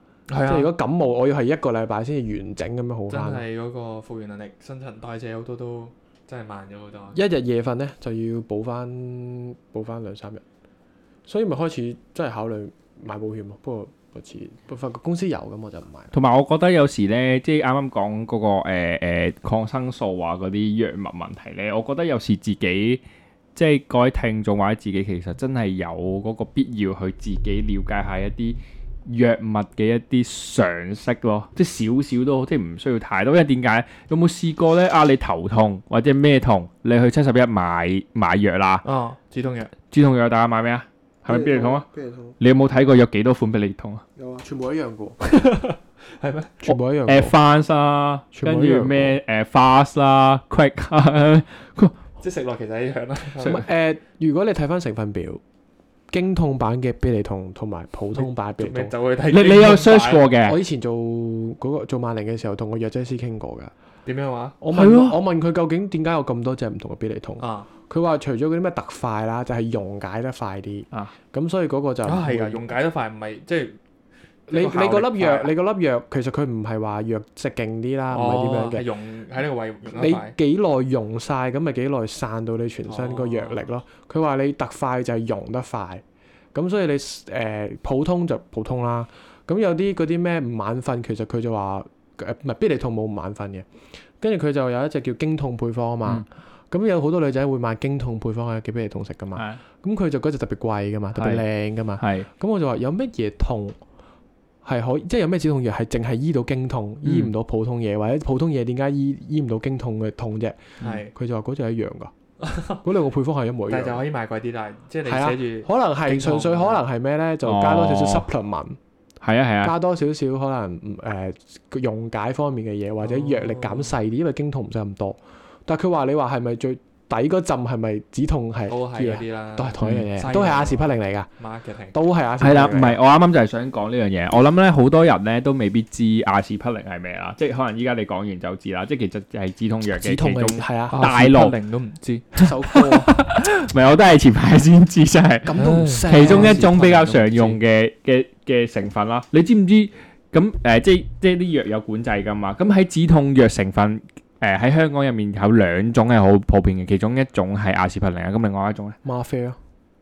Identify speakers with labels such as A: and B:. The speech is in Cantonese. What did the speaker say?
A: 係
B: 即係如
A: 啊，
B: 果感冒，我要係一個禮拜先至完整咁樣好
A: 真
B: 翻。
A: 係嗰個復原能力、新陳代謝好多都真係慢咗好多。
B: 一日夜瞓咧就要補翻補翻兩三日，所以咪開始真係考慮買保險咯。不過我似不過發覺公司有咁我就唔買。
C: 同埋我覺得有時咧，即係啱啱講嗰個誒、呃呃抗生素啊嗰啲藥物問題咧，我覺得有時自己即係各位聽眾或者自己其實真係有嗰個必要去自己了解下一啲藥物嘅一啲常識咯，即係少少都好，即係唔需要太多。因為點解？有冇試過咧？啊，你頭痛或者咩痛，你去七十一買買藥啦，
A: 哦，止痛藥。
C: 止痛藥大家買咩啊？係咪必理痛啊？？
B: 必理痛
C: 你有冇睇過有幾多款必理痛啊？
B: 有啊，全部一樣嘅喎，
A: 係 咩？
B: 全部一樣
C: 誒
B: 嘅喎。
C: fast 啦，
B: 全
C: 啊跟
B: 部一樣
C: 住咩啊誒 fast 啦，quick 啦，
A: 即係食落其實一樣啦。
B: 唔 係誒，如果你睇翻成分表，經痛版嘅必理痛同埋普通版嘅必理
A: 咪
B: 痛，
A: 就會睇
C: 你你有 search 過
B: 我
C: 嘅，
B: 以前做嗰個做萬寧嘅時候，同個藥劑師傾過㗎。
A: 點樣話？
B: 我
C: 係
B: 問
C: 咯
B: 我問佢究竟點解有咁多隻唔同嘅必理痛？
A: 啊
B: 佢話除咗嗰啲咩特快啦，就係溶解得快啲
C: 啊。
B: 咁所以嗰個就
A: 啊係㗎，溶解得快唔係即係
B: 你你
A: 個
B: 嗰
A: 效力
B: 粒藥，
A: 快
B: 你嗰粒藥其實佢唔係話藥食勁啲啦，唔
A: 哦
B: 係點樣嘅。
A: 溶喺呢個胃溶得
B: 你
A: 快。
B: 幾耐溶晒，咁咪幾耐散到你全身
C: 哦
B: 個藥力咯。佢話你特快就係溶得快，咁所以你誒、呃普通就普通啦。咁有啲嗰啲咩唔眼瞓，其實佢就話誒唔係必理痛冇唔眼瞓嘅，跟住佢就有一隻叫經痛配方啊
C: 嗯
B: 嘛。咁、有好多女仔會買經痛配方嘅必理痛食噶嘛。
C: 係
B: 咁佢就嗰隻特別貴噶嘛，特別
C: 係
B: 靚噶嘛。
C: 係
B: 咁我就話有乜嘢痛係可以，即係有咩止痛藥係淨係醫到經痛，
C: 嗯
B: 醫唔到普通嘢，或者普通嘢點解醫醫唔到經痛嘅痛啫？
A: 係，
B: 佢就話嗰隻係一樣 㗎，嗰兩個配方係一模一
A: 但係就
B: 樣。
A: 可以賣貴啲，但係即係
B: 係啊
A: 你寫住
B: 可能係
A: 經痛
B: 純
A: 哦
B: 粹可能係咩咧？就加多少少 supplement，
C: 係啊係啊，
B: 加多少少可能誒、呃、溶解方面嘅嘢，或者藥力減細啲，因為經痛唔使咁多。但係佢話你話係咪最底嗰陣係咪止痛係
A: 都係嗰啲啦，
B: 都係同一樣
A: 嗯
B: 嘢，都係阿士匹靈嚟㗎，
A: marketing。
B: 都係阿士匹靈嚟
C: 係啦，
B: 㗎。
C: 唔係我啱啱就係想講呢樣嘢。我諗咧好多人咧都未必知阿士匹靈係咩啦，即係可能依家你講完就知啦。即係其實係止痛藥嘅
B: 止
C: 其
B: 痛
C: 中，
B: 嘅係啊，
A: 哦
C: 大陸
A: 零都唔知，
B: 呢首歌啊
C: 唔係我都係前排先知，真係
B: 咁都唔識。
C: 其中一種比較常用嘅嘅嘅成分啦。你知唔知咁誒？即係即係啲藥有管制噶嘛？咁喺止痛藥成分誒喺香港入面有兩種係好普遍嘅，其中一種係阿士匹靈啊，咁另外一種咧
B: 嗎啡咯，